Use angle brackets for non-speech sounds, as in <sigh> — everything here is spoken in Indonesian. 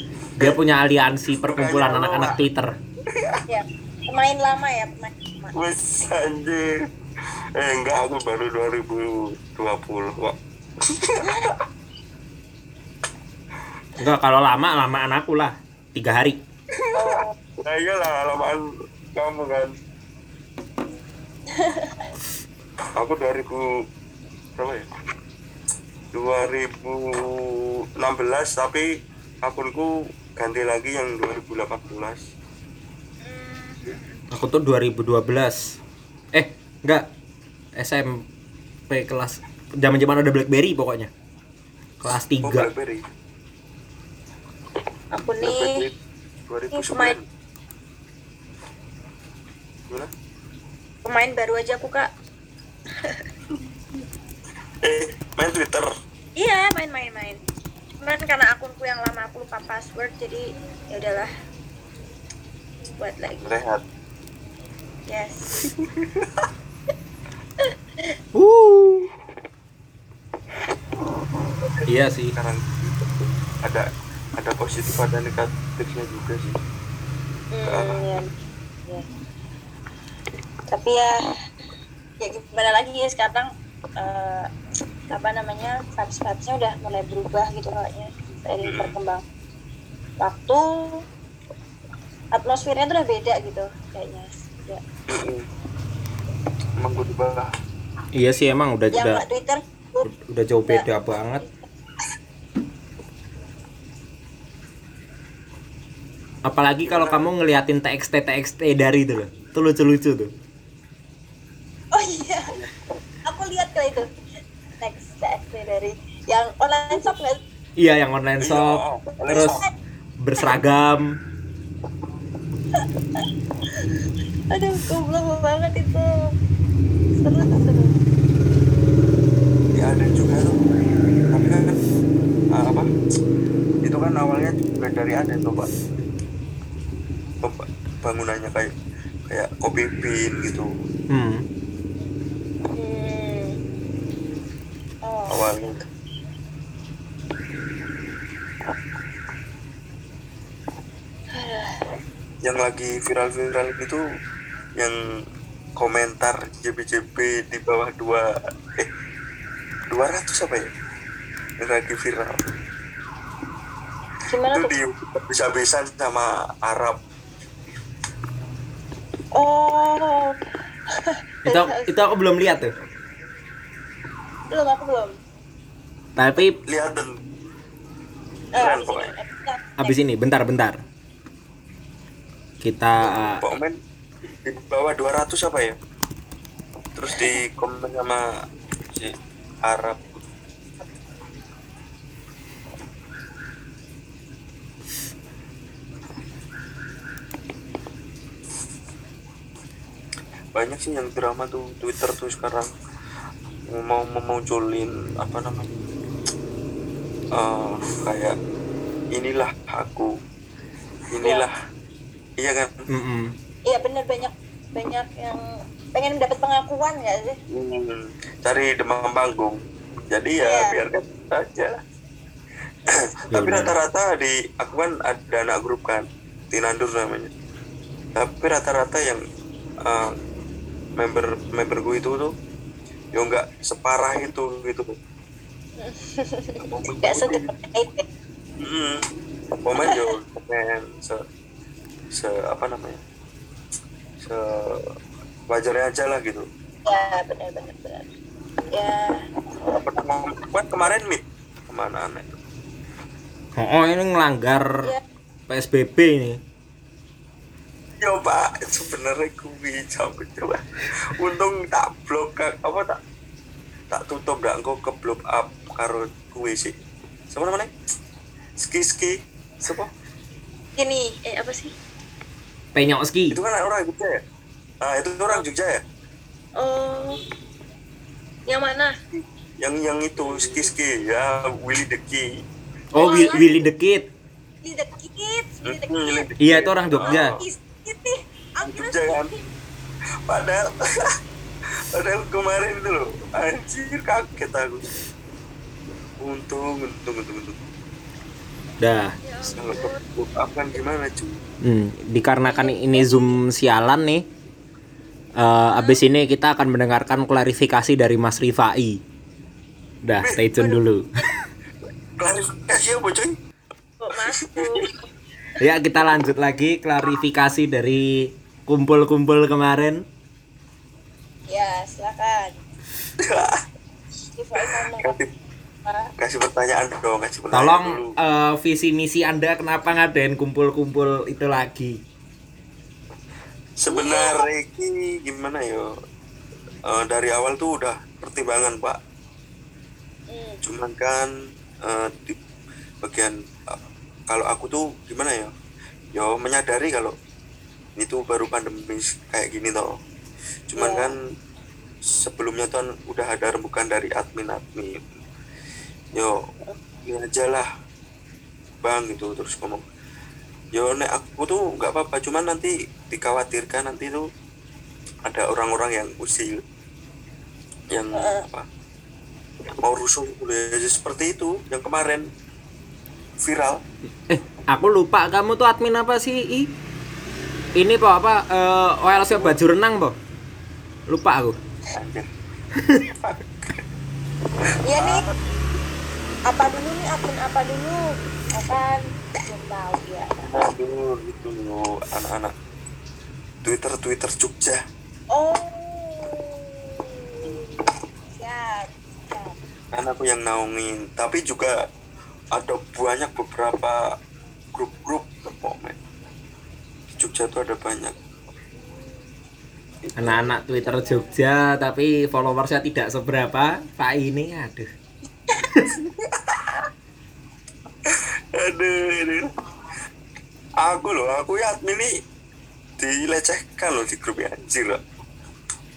dia punya aliansi perkumpulan anak-anak Twitter. Ya, pemain lama ya, pemain lama. wes anjir eh enggak aku baru 2020 kok Enggak, kalau lama lama anakku lah. Tiga hari. Oh, nah iyalah lamaan kamu kan aku 2000 berapa ya 2016 tapi akunku ganti lagi yang 2018 Aku tuh 2012. Eh, enggak. SMP kelas zaman-zaman ada BlackBerry pokoknya. Kelas oh 3. Blackberry aku nih Ini pemain. 2009 gimana pemain baru aja aku kak. eh main Twitter Iya, main-main-main. Cuman karena akunku yang lama aku lupa password, jadi ya udahlah buat lagi. rehat Yes. <laughs> Uh. Iya sih. sekarang ada ada positif ada negatifnya juga sih Hmm, ya. ya. Tapi ya, ya gimana lagi ya sekarang eh, apa namanya vibes vibesnya udah mulai berubah gitu kayaknya dari perkembang waktu atmosfernya tuh udah beda gitu kayaknya. Ya. Mm-mm. emang gue dibah Iya sih emang udah Yang udah Twitter, tuh, udah jauh beda banget. Apalagi kalau kamu ngeliatin TXT TXT dari itu loh. Itu lucu-lucu tuh. Oh iya, aku lihat kali itu next TXT dari yang online shop nggak? Iya yang online shop terus berseragam. <laughs> Aduh, goblok banget itu. Seru tuh seru. ya ada juga tuh tapi kan ah, apa itu kan awalnya juga dari ada tuh pak bangunannya kayak kayak kopi bean gitu Hmm. Hmm. Oh, awalnya yang lagi viral-viral gitu yang komentar JB-JB di bawah dua eh 200 apa ya yang lagi viral Gimana itu tuh? di bisa-bisan sama Arab Oh. Itu itu aku belum lihat tuh. belum aku belum. Tapi lihat dan Eh, Keren abis ini, pokoknya. abis ini. habis ini bentar bentar. Kita komen di bawah 200 apa ya terus di komen sama si Arab banyak sih yang drama tuh Twitter tuh sekarang mau memunculin apa namanya eh kayak inilah aku inilah iya kan mm-mm. Iya bener banyak banyak yang pengen dapat pengakuan ya sih? Hmm, cari demam panggung jadi ya Iya. biarkan saja <coughs> tapi udah. rata-rata di aku kan ada anak grup kan Tinandur namanya tapi rata-rata yang eh, member member gue itu tuh ya nggak separah itu gitu. Gak sedikit hmm, komen yo komen se se apa namanya se wajarnya aja lah gitu. Ya benar benar benar. Ya. Kan kemarin mit ke mana aneh Oh, ini ngelanggar ya. PSBB ini. Yo pak, sebenarnya kuwi coba coba. Untung tak blok apa tak tak tutup dak engko ke blow up karo kuwi sih. Sama namanya? Ski ski. Siapa? ini eh apa sih? Penyok ski. Itu kan orang Jogja ya? Ah, itu orang Jogja ya? Oh yang mana? Yang yang itu ski ski ya Willy the Key. Oh, Will- Willy the Kid. Dekit, di Hmm, Willy dekit. the Key. Iya, itu orang Jogja. Oh, Itu aku kira Jogja kan? Padahal <laughs> padahal kemarin itu loh anjir kaget aku. Untung, untung, untung, untung. Dah. Ya Kalau ke ampun. blow up kan gimana cuy? Hmm, dikarenakan ini Zoom sialan nih. eh, abis ini kita akan mendengarkan klarifikasi dari Mas Rifai. Dah, stay tune dulu. klarifikasi apa coy Kok masuk? Ya, kita lanjut lagi klarifikasi dari kumpul-kumpul kemarin. Ya silakan. Kasih pertanyaan dong kasih pertanyaan Tolong dulu eh, visi misi Anda kenapa ngadain kumpul-kumpul itu lagi? sebenarnya ini gimana yo Eh, dari awal tuh udah pertimbangan pak Hmm. cuman kan eh, di bagian kalau aku tuh gimana ya? Yo menyadari kalau itu baru pandemi kayak gini toh. Cuman Iya. kan sebelumnya tuh kan udah ada rembukan dari admin admin yo ini aja lah bang gitu terus ngomong. Yo nek aku tuh nggak apa-apa cuman nanti dikhawatirkan nanti tuh ada orang-orang yang usil yang apa mau rusuh ya Jadi seperti itu yang kemarin viral Eh, aku lupa kamu tuh admin apa sih? I? Ini po apa? Eh, OLC baju renang po? Lupa aku. <laughs> Iya nih. Apa dulu nih akun apa dulu? Akan belum tahu ya. aduh itu loh anak-anak Twitter Twitter Jogja Oh. Siap. siap. kan aku yang naungin tapi juga ada banyak beberapa grup-grup komen di Jogja tuh ada banyak Anak-anak Twitter Jogja tapi followersnya tidak seberapa. Pak ini aduh. <laughs> aduh, aduh. aku loh aku ya admin nih dilecehkan loh di grup ya anjir loh